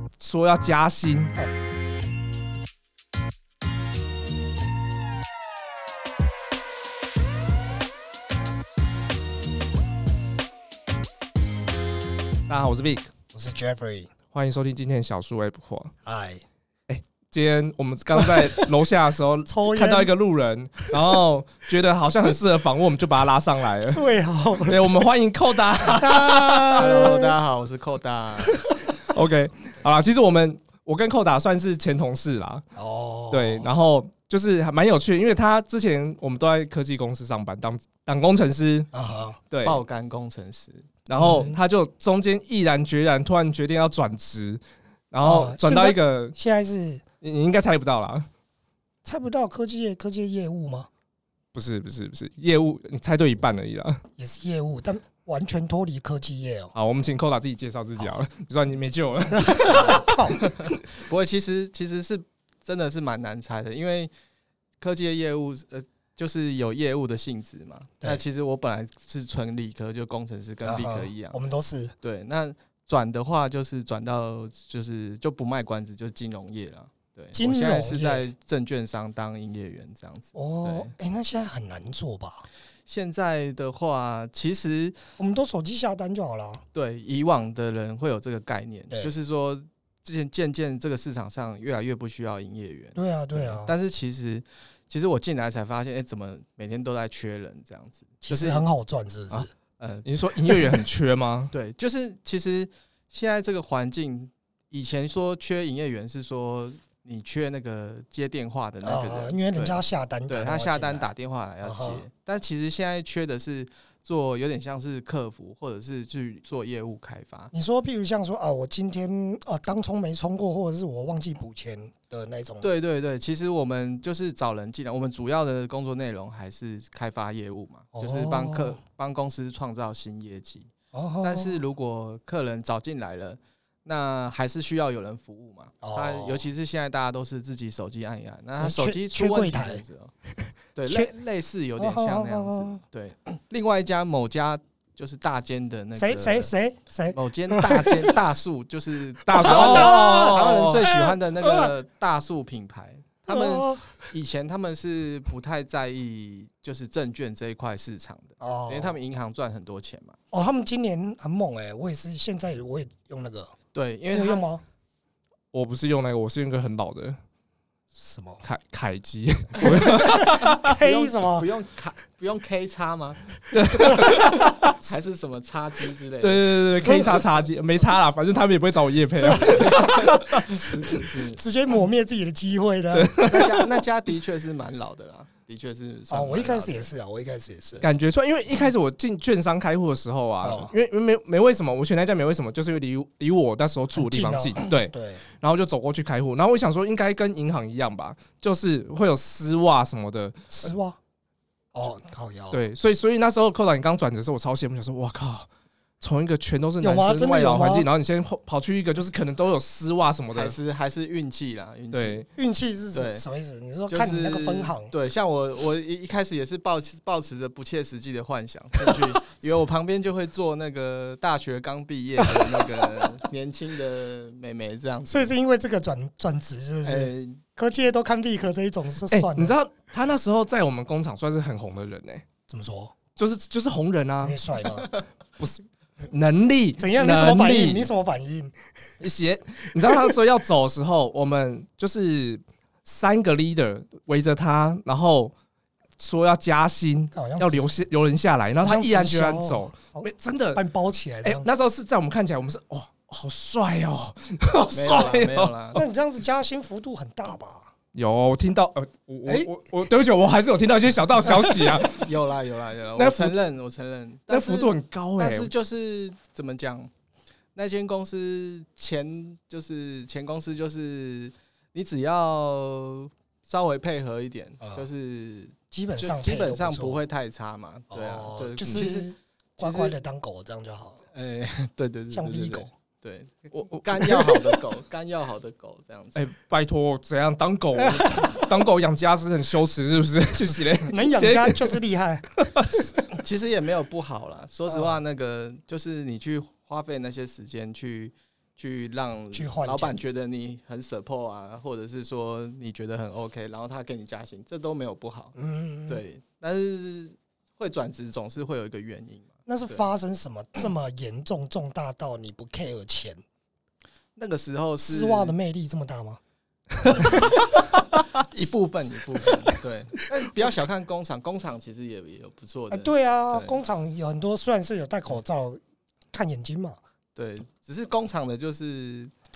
说要加薪。大家好，我是 Vic，我是 Jeffrey，欢迎收听今天的小树微不惑。哎，今天我们刚在楼下的时候 抽烟看到一个路人，然后觉得好像很适合访问，我们就把他拉上来了。最好对，我们欢迎寇达。 Hello，大家好，我是寇 大。 OK，好啦，其实我们我跟寇达算是前同事啦，哦，对，然后就是还蛮有趣的，因为他之前我们都在科技公司上班，当当工程师，啊哈，对，爆肝工程师，然后他就中间毅然决然突然决定要转职，然后哦转到一个现在是你你应该猜不到啦，猜不到科技业科技业业务吗？不是不是不是业务，你猜对一半而已啦。也是业务，但完全脱离科技业哦。好，我们请寇达自己介绍自己好了，不然你没救了。不过其实其实是真的是蛮难猜的，因为科技的业务呃就是有业务的性质嘛。对那其实我本来是纯理科，就工程师跟理啊科哈一样我。们都是对，那转的话就是转到就是就不卖关子，就是金融业了。对，金我现在融是业在证券商当营业员这样子。哦，哎，那现在很难做吧？现在的话，其实我们都手机下单就好了。啊对以往的人会有这个概念，对就是说，之前渐渐这个市场上越来越不需要营业员。对啊，对啊，但是其实，其实我进来才发现，哎、怎么每天都在缺人这样子？其就实是很好赚，是不是啊？呃，你是说营业员很缺吗？对，就是其实现在这个环境，以前说缺营业员是说你缺那个接电话的那个人，啊，因为人家对下单打电对话进来，他下单打电话来要啊接哈，但其实现在缺的是做有点像是客服，或者是去做业务开发。你说，譬如像说啊，我今天啊当冲没冲过，或者是我忘记补钱的那种，对对对，其实我们就是找人进来，我们主要的工作内容还是开发业务嘛，就是帮客哦帮公司创造新业绩。哦，但是如果客人找进来了，那还是需要有人服务嘛。他哦尤其是现在大家都是自己手机按一按，那他所以手缺机缺出问柜题台的时候，对缺类类似有点像那样哦哦子哦哦。对，另外一家某家就是大间的那个谁谁哦谁谁某间大间大 树就是大叔，台湾的啊哦台湾哦人最喜欢的那个大树品牌，他们哦以前他们是不太在意就是证券这一块市场的，哦因为他们银行赚很多钱嘛。哦，他们今年很猛哎、我也是，现在我也用那个，对，因你为有他用吗？我不是用那个，我是用一个很老的什么凯凯基，不用 K 哎什么不？用卡，不用 K 叉吗？还是什么叉机之类对的？对对对，K 叉叉 机没差啦，反正他们也不会找我叶配啊。是是是，直接抹灭自己的机会的啊那家那家的确是蛮老的啦，的确是算哦！我一蛮开老的始也是啊，我一开始也是， 感觉出来，因为一开始我进券商开户的时候啊哦，因为因为没没为什么，我选那家没为什么，就是因为离离我那时候住的地方很近近，哦对，对，然后就走过去开户，然后我想说应该跟银行一样吧，就是会有丝袜什么的，丝袜，哦，靠腰，，对，所以所以那时候寇导你刚转职的时候，我超羡慕，想说哇靠。从一个全都是有男吗真生的外劳有啊环境，吗然后你先跑跑去一个就是可能都有丝袜什么的还，是还是运气啦，运气。对，运气是对什什么意思？你是说就是看你那个分行对，像我我一一开始也是抱持抱持着不切实际的幻想进去，因为我旁边就会坐那个大学刚毕业的那个年轻的美眉这样子，所以是因为这个转转职是不呃、是？科技业都看立科这一种是哎、算了，你知道他那时候在我们工厂算是很红的人呢、怎么说？就是就是红人啊因为，帅吗？ 不是能力怎样？你什么反应？你什么反应？你写，你知道他说要走的时候，我们就是三个 leader 围着他，然后说要加薪，好像要留下留人下来，然后他毅然决然好像直销走哦，好没真的把，你包起来这哎、样。那时候是在我们看起来，我们是哇、好帅哦， 好没有啦，帅没有哦，啦，那你这样子加薪幅度很大吧？有我听到呃，我我哎我我对不起，我还是有听到一些小道消息 啊，有啦有啦有啦，那我幅承认我承认，那但是幅度很高哎、但是就是怎么讲，那间公司前就是前公司就是你只要稍微配合一点，啊就是基本就上基本上配得不错会太差嘛，对啊哦，对，就其实是乖乖的当狗这样就好了，哎， 对对对，像对对 V 对狗。对我 我肝要好的狗，肝要好的狗这样子，哎、拜托，怎样当狗？当狗养家是很羞耻，是不 是？谢谢嘞。能养家就是厉害。嗯其实也没有不好啦。说实话，那个就是你去花费那些时间去去让去换老板钱觉得你很 support 啊，或者是说你觉得很 OK，然后他给你加薪，这都没有不好。嗯，，对，但是会转职总是会有一个原因嘛。那是对发生什么这么严重重大到你不 care 钱？那个时候是丝袜的魅力这么大吗？啊一部分，一部分 对。但不要小看工厂，工厂其实也也有不错哎，的。对啊，对嗯工厂有很多虽然是有戴口罩看眼睛嘛，对，只是工厂的就是